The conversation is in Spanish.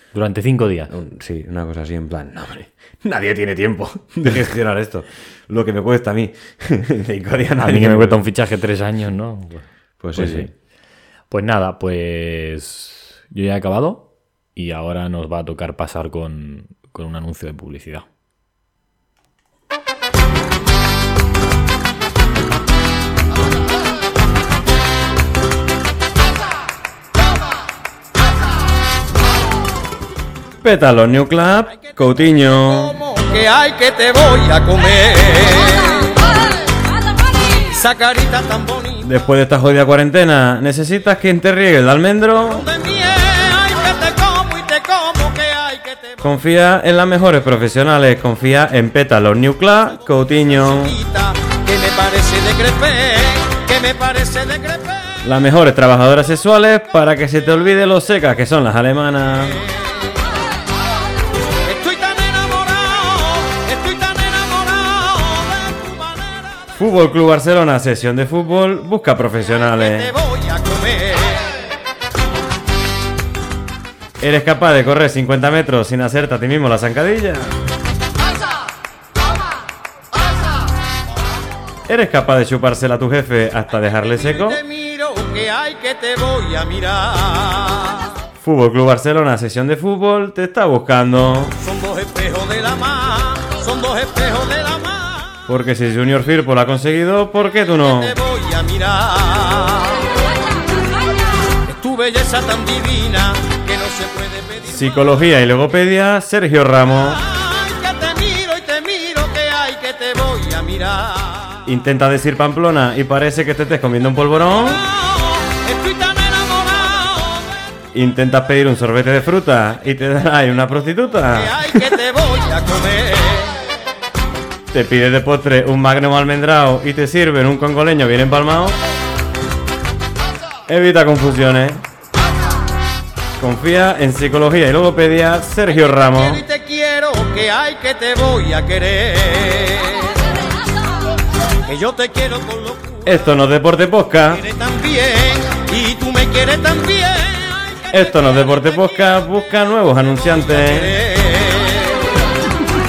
durante 5 días. Un- sí, una cosa así en plan, no, hombre, nadie tiene tiempo de gestionar esto. Lo que me cuesta a mí. cinco días A nadie mí que me tiene- cuesta un fichaje tres años, ¿no? Pues, Pues sí, sí. sí. Pues nada, pues yo ya he acabado y ahora nos va a tocar pasar con, con un anuncio de publicidad. Pétalo New Club, Coutinho. que hay que te voy a comer. Esa carita tan bonita Después de esta jodida cuarentena, ¿necesitas quien te riegue el almendro? de miel, ay que te como y te como, que hay que te Confía en las mejores profesionales, confía en Pétalo New Club, Coutinho. bonita, que me parece de crepe, que me parece de crepe. Las mejores trabajadoras sexuales para que se te olvide lo secas que son las alemanas. Estoy tan enamorado, estoy tan enamorado de tu manera de Fútbol Club Barcelona, sesión de fútbol, busca que te profesionales. voy a comer. ¿Eres capaz de correr 50 metros sin hacerte a ti mismo la zancadilla? ¿Eres capaz de chupársela a tu jefe hasta dejarle seco? Te miro que hay que te voy a mirar. Fútbol Club Barcelona, sesión de fútbol, te está buscando. Son dos espejos de la mar, son dos espejos de la mar. Porque si Junior Firpo lo ha conseguido, ¿por qué tú no? Te voy a mirar. Es tu belleza tan divina que no se puede pedir. Psicología y logopedia, Sergio Ramos. Ay, que te miro y te miro que hay que te voy a mirar. Intenta decir Pamplona y parece que te estés comiendo un polvorón. Estoy tan enamorado de Intentas pedir un sorbete de fruta y te da ahí una que prostituta. hay que te voy a comer. Te pides de postre un magnum almendrado y te sirven un congoleño bien empalmado. Evita confusiones. Confía en psicología y logopedia Sergio Quiero y Ramos. te quiero que hay que te voy a querer. Que yo te quiero con locura. Esto no es deporte posca. quieres también y tú me quieres también. Ay, que te Esto no es quiero, deporte te posca. Busca nuevos anunciantes. eh.